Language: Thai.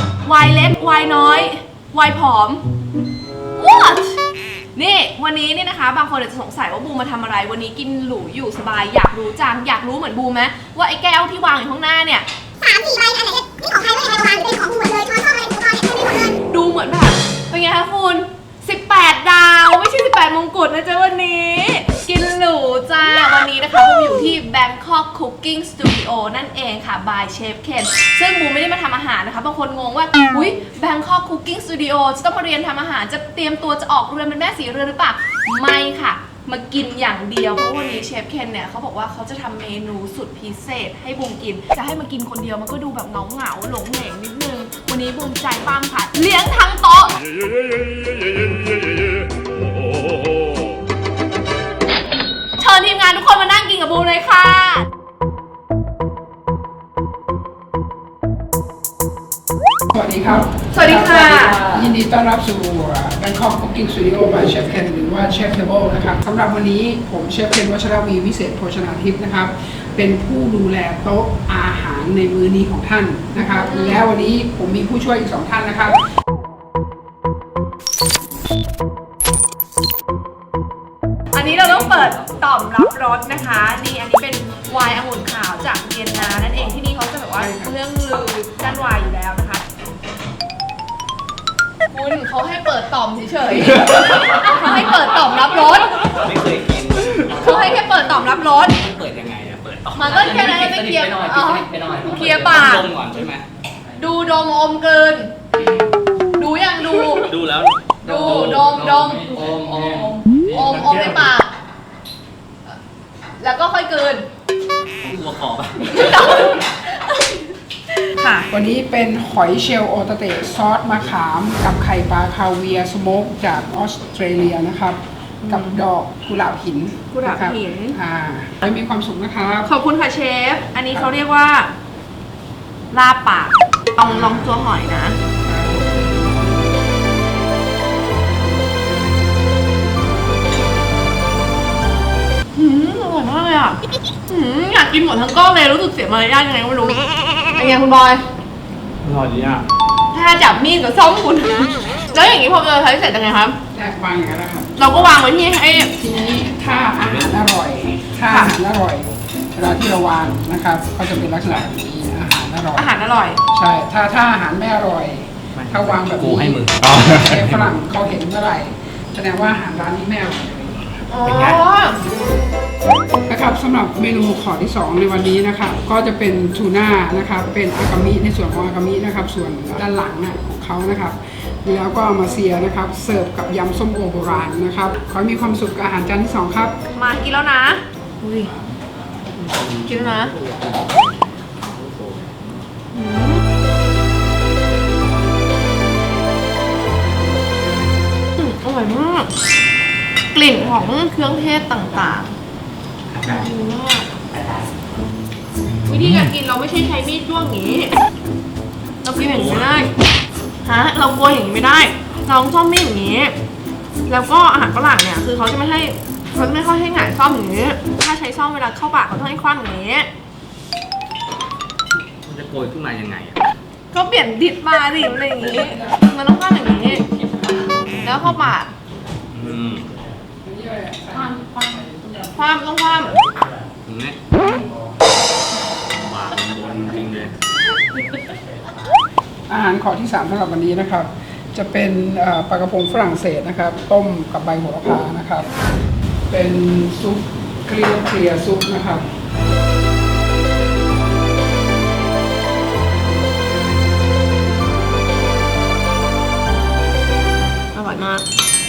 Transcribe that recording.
ไวน์เล็กไวน์น้อยไวน์ผอม what นี่วันนี้เนี่ยนะคะ บางคนอาจจะสงสัยว่าบูมมาทำอะไร วันนี้กินหรูอยู่สบาย อยากรู้จัง อยากรู้เหมือนบูมไหมว่าไอ้แก้วที่วางอยู่ข้างหน้าเนี่ยสามสี่ใบอันไหนเนี่ยนี่ของใครไม่ใครวางหรือเป็นของคุณหมดเลยช้อนซ่อมอะไรอุปกรณ์เนี่ยเต็มไปหมดเลยดูเหมือนแบบเป็นไงคะคุณ 18 ดาว ไม่ใช่ 18 มงกุฎนะจ๊ะวันนี้ กินหรูจ้า วันนี้นะคะบูมอยู่ที่ Bangkok Cooking Studio นั่นเองค่ะ by Chef Ken ซึ่งบูมไม่ได้มาทำอาหารนะคะ บางคนงงว่า อุ้ย Bangkok Cooking Studio จะต้องมาเรียนทำอาหาร จะเตรียมตัวจะออกเรือนเป็นแม่สีเรือนหรือเปล่า ไม่ค่ะ มากินอย่างเดียว เพราะวันนี้เชฟเคนเนี่ยเขาบอกว่าเขาจะทำเมนูสุดพิเศษ ให้บูมกิน จะให้มากินคนเดียวมันก็ดูแบบเหงาเหงาๆหลงเหลงนิดนึง วันนี้บูมใจปั้มค่ะ เลี้ยงทั้งโต๊ะ ญทีมงานทุกคนมานั่งกินกับบูมเลยค่ะ สวัสดีครับ สวัสดีค่ะ ยินดีต้อนรับสู่ Bangkok Cooking Studio by Chef Ken หรือว่า Chef Table นะครับสำหรับวันนี้ผมเชฟเคนวัชรวีวิเศษโภชนาทิพย์นะครับ เป็นผู้ดูแลโต๊ะอาหารในมื้อนี้ของท่านนะครับ แล้ววันนี้ผมมีผู้ช่วยอีกสองท่านนะครับ เราต้องเปิดต่อมรับรสนะคะ นี่อันนี้เป็นไวน์องุ่นขาวจากเวียนนานั่นเองที่นี่เขาจะแบบว่าใช่ครับเรื่องลือด้านไวน์อยู่แล้วนะคะ คุณเขาให้เปิดต่อมเฉยๆเขาให้เปิดต่อมรับรสไม่เคยกิน เขาให้แค่เปิดต่อมรับรสมันเปิดยังไงอะเปิดต่อมันก็แค่นั้นไม่ไม่เคเคลีลียยร์ร์ไปหน่อยอ๋อปิดไปหน่อยเคลียร์ปาก ดมก่อนใช่ไหมดูดมอมกลืน ดูยังดู ดูแล้ว ดูดมดมโอมโอมอมอมในปาก อปะค่ะ วันนี้เป็นหอยเชลล์โอตาเตะซอสมะขาม กับไข่ปลาคาเวียร์สโมกจากออสเตรเลียนะครับ กับดอกกุหลาบหินกุหลาบหินะครับอ่าให้มีความสุขนะครับ ขอบคุณค่ะเชฟ อันนี้เขาเรียกว่า ลาบปากลองลองตัวหอยนะ หืมอร่อยมาก เลยอะหืมอยากกินหมดทั้งก้อนเลยรู้สึกเสียมารยาทยังไงก็ไม่รู้เป็นไงคุณบอย อร่อยดีอะถ้าจับมีดกับซ่อมคุณ แล้วอย่างนี้พอเราใช้เสร็จยังไงครับแยกวางอย่างนั้นนะครับ เราก็วางไว้ที่ให้ทีนี้ถ้าอาหารอร่อย ถ้าอาหารอร่อย เวลาที่เราวางนะครับก็จะเป็นลักษณะแบบนี้อาหารอร่อย อาหารอร่อย ใช่ ถ้าถ้าอาหารไม่อร่อย ถ้าวางแบบกูนี้ให้มึง เชฟฝรั่งเขาเห็นเมื่อไหร่แสดงว่าอาหารร้านนี้ไม่อร่อย อ๋อนะครับสำหรับเมนูขอที่ 2 ในวันนี้นะครับก็จะเป็นทูน่านะครับเป็นอากามิในส่วนของอากามินะครับส่วนด้านหลังน่ะของเขานะครับแล้วก็เอามาเซียนะครับเสิร์ฟกับยำส้มโอโบราณนะครับขอให้มีความสุขกับอาหารจานที่2ครับ มากินแล้วนะอุ้ยกินแล้วนะอืมอืมอร่อยมาก กลิ่นของเครื่องเทศต่างๆดีมากวิธีการกินเราไม่ใช่ใช้มีดจ้วงอย่างนี้ เรากินอย่างนี้ไม่ได้ฮะเรากลัวอย่างนี้ไม่ได้เราต้องซ่อมมีดอย่างนี้ แล้วก็อาหารฝรั่งเนี่ยคือเขาจะไม่ให้เขาจะไม่ค่อยให้หงายซ่อมอย่างนี้ ถ้าใช้ซ่อมเวลาเข้าปากเขาต้องให้คว้างอย่างนี้มันจะโกยขึ้นมายังไงอะก็เปลี่ยนดิดมาดิอะไรอย่างนี้ มันต้องคว้างอย่างนี้ แล้วเข้าปาก อืม ความต้องความถึงไหมวานบนจริงเลยอาหารขอที่3สำหรับวันนี้นะครับ จะเป็นเอ่อปลากระพงฝรั่งเศสนะครับ ต้มกับใบโหระพานะครับ เป็นซุปเกลียวเคลียร์ซุปนะครับ